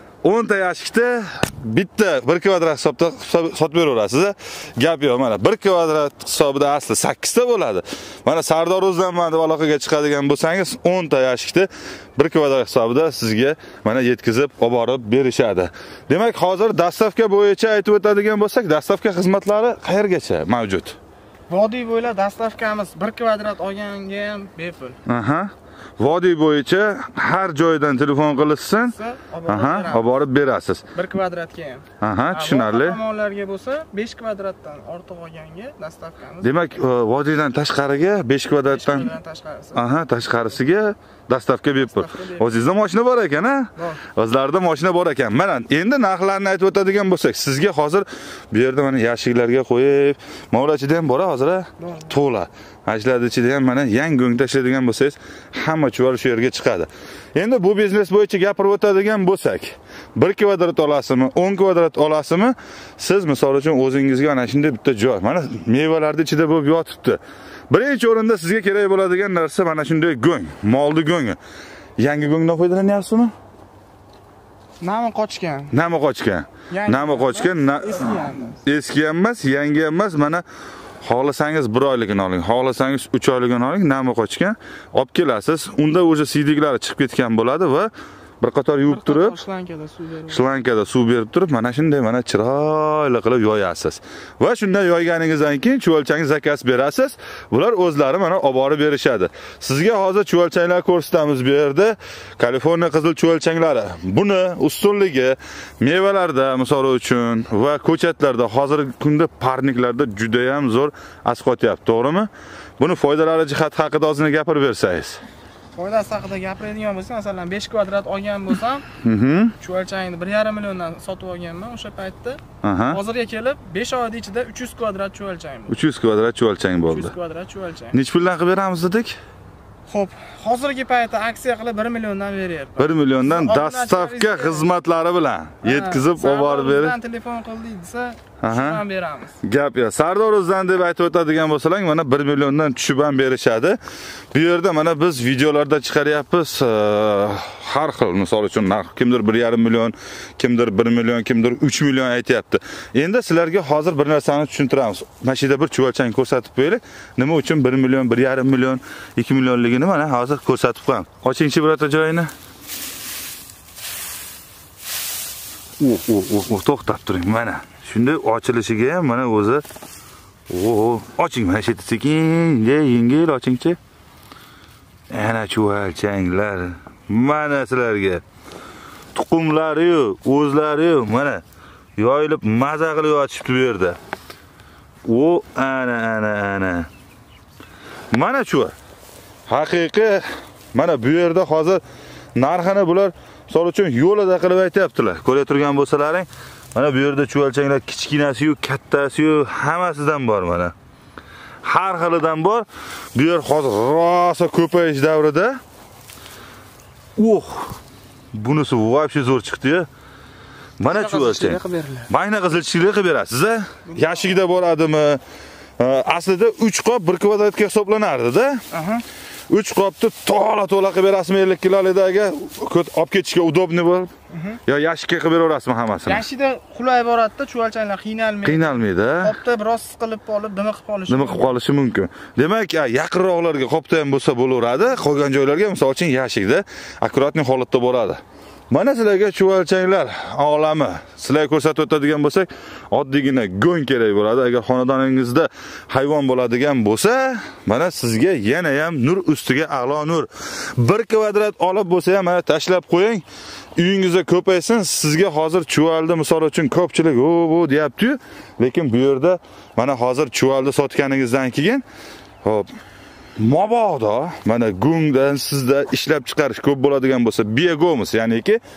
10 ta yashikda bitta 1 kvadrat hisobda sotib beraverasiz. Gap yo'q, mana 1 kvadrat hisobida asli 8 ta bo'ladi. Mana Sardor o'zlanman deb aloqaga chiqadigan bo'lsangiz 10 ta yashikda 1 kvadrat hisobida sizga mana yetkazib olib borib berishadi. Demak, hozir dastavka bo'yicha aytib o'tadigan bo'lsak, dastavka xizmatlari qayergacha mavjud? Vodiy bo'ylab dastavkamiz 1 kvadrat olganga ham bepul. Aha. Vodiy bo'yicha har joydan telefon qilishsin. Aha olib borib berasiz. 1 kvadratga ham. Aha tushunarli. tomonlarga bo'lsa 5 kvadratdan ortiq olganga dastavkamiz demak e, vodiydan tashqariga 5 kvadratdan tashqarisi. Aha tashqarisiga dastavka bepul o'zingizda mashina bor ekan a o'zlarida mashina bor ekan mana endi narxlarni aytib o'tadigan bo'lsak sizga hozir bu yerda mana yashiklarga qo'yib mavlachida ham bor hozir to'la ashlarni ichida ham mana yangi go'ng tashlaydigan bo'lsangiz hamma chuval shu yerga chiqadi endi bu biznes bo'yicha gapirib o'tadigan bo'lsak 1 kvadrat olasizmi 10 kvadrat olasizmi siz misol uchun o'zingizga ana shunday bitta joy mana mevalarni ichida bo'lib yotibdi birinchi o'rinda sizga kerak bo'ladigan narsa mana shunday go'ng molni go'ngi. Yangi go'ngdan foydalanyapsizmi nami qochgan. Nami qochgan. Nami qochgan eski ham emas yangi ham emas. Mana xohlasangiz 1 oyligini oling xohlasangiz 3 oyligini oling nami qochgan. Olib kelasiz. Unda o'sha siydiklari chiqib ketgan bo'ladi va bir qator yuvib turib shlankada suv berib shlankada suv berib turib mana shunday mana chiroyli qilib yoyasiz. Va shunday yoyganingizdan keyin chuvalchangiz zakaz berasiz. Bular o'zlari mana olib borib berishadi. Sizga hozir chuvalchanglar ko'rsatamiz bu yerda kaliforniya qizil chuvalchanglari. Buni ustunligi mevalarda misol uchun va ko'chatlarda hozirgi kunda parniklarda juda ham zo'r asqotyapti to'g'rimi? Buni foydalari jihati haqida ozgina gapirib bersangiz foydasi haqida gapiradigan bo'lsak masalan 5 kvadrat olgan bo'lsam chuvalchangni 1,5 milliondan sotib olganman o'sha paytda. Hozirga kelib 5 oyda ichida 300 kvadrat chuvalchang bo'ldi. 300 kvadrat chuvalchang bo'ldi. 300 kvadrat chuvalchang nechi puldan qilib beramiz dedik? Xo'p, hozirgi paytda aksiya qilib 1 milliondan beryapti. 1 milliondan dastavka xizmatlari bilan yetkazib olib berish. telefon qildik desa, shundan beramiz. Gap yo'q. Sardor o'zdan deb aytib o'tadigan bo'lsalar, mana 1 milliondan tushib ham berishadi. Bu yerda mana biz videolarda chiqaryapmiz. Har xil, misol uchun narx kimdir 1,5 million, kimdir 1 million, kimdir 3 million aytyapti. Endi sizlarga hozir bir narsani tushuntiramiz. Mana shu yerda bir chuvalchang ko'rsatib qo'yaylik. Nima uchun 1 million, 1,5 million, 2 millionligini mana hozir ko'rsatib qo'yam. Ochingchi birorta joyini. uh uh uh uh to'xtab turing mana shunday ochilishiga ham mana o'zi o oching mana shu yerda sekin yengil ochingchi. Ana chuvalchanglar mana sizlarga. Tuxumlariyu o'zlariyu mana yoyilib maza qilib yotishibdi bu yerda. O ana ana ana. Mana shu haqiqiy mana bu yerda hozir narxini bular misol uchun yo'lida qilib aytyaptilar. Ko'rib turgan bo'lsalaring mana bu yerda chuvalchanglar kichkinasiyu kattasiyu hammasidan bor mana. Har xilidan bor. Bu yer hozir rosa ko'payish davrida. Uh bunisi вообще zo'r chiqdi-ya. mana chuvalchang. mayna qizilchilik qilib berasiz a yashikda bo'ladimi aslida 3 qop 1 kvadratga hisoblanardi-da. Aha. 3 qopni to'la to'la qilib berasizmi 50 kilolikdagi olib ketishga udobniy bo'lib yo yashikka qilib beraverasizmi hammasini? Yashikda qulay boradida chuvalchanglar qiynalmaydi. Qiynalmaydi qopda biroz siqilib qolib dimi qilib qolishi nima qilib qolishi mumkin. Demak yaqinroqlarga qopda ham bo'lsa bo'laveradi. Qolgan joylarga misol uchun yashikda akkuratniy holatda bo'ladi mana sizlarga chuvalchanglar olami sizlarga ko'rsatib o'tadigan bo'lsak oddiygina go'ng kerak bo'ladi. Agar xonadoningizda hayvon bo'ladigan bo'lsa mana sizga yana ham nur ustiga a'lo nur. Bir kvadrat olib bo'lsa ham mana tashlab qo'ying. Uyingizda ko'paysin sizga hozir chuvalni misol uchun ko'pchilik o bu deyapti-yu. Lekin bu yerda mana hozir chuvalni sotganingizdan keyin hop. Mabodo mana gungdan sizda ishlab chiqarish ko'p bo'ladigan bo'lsa biogomus ya'niki.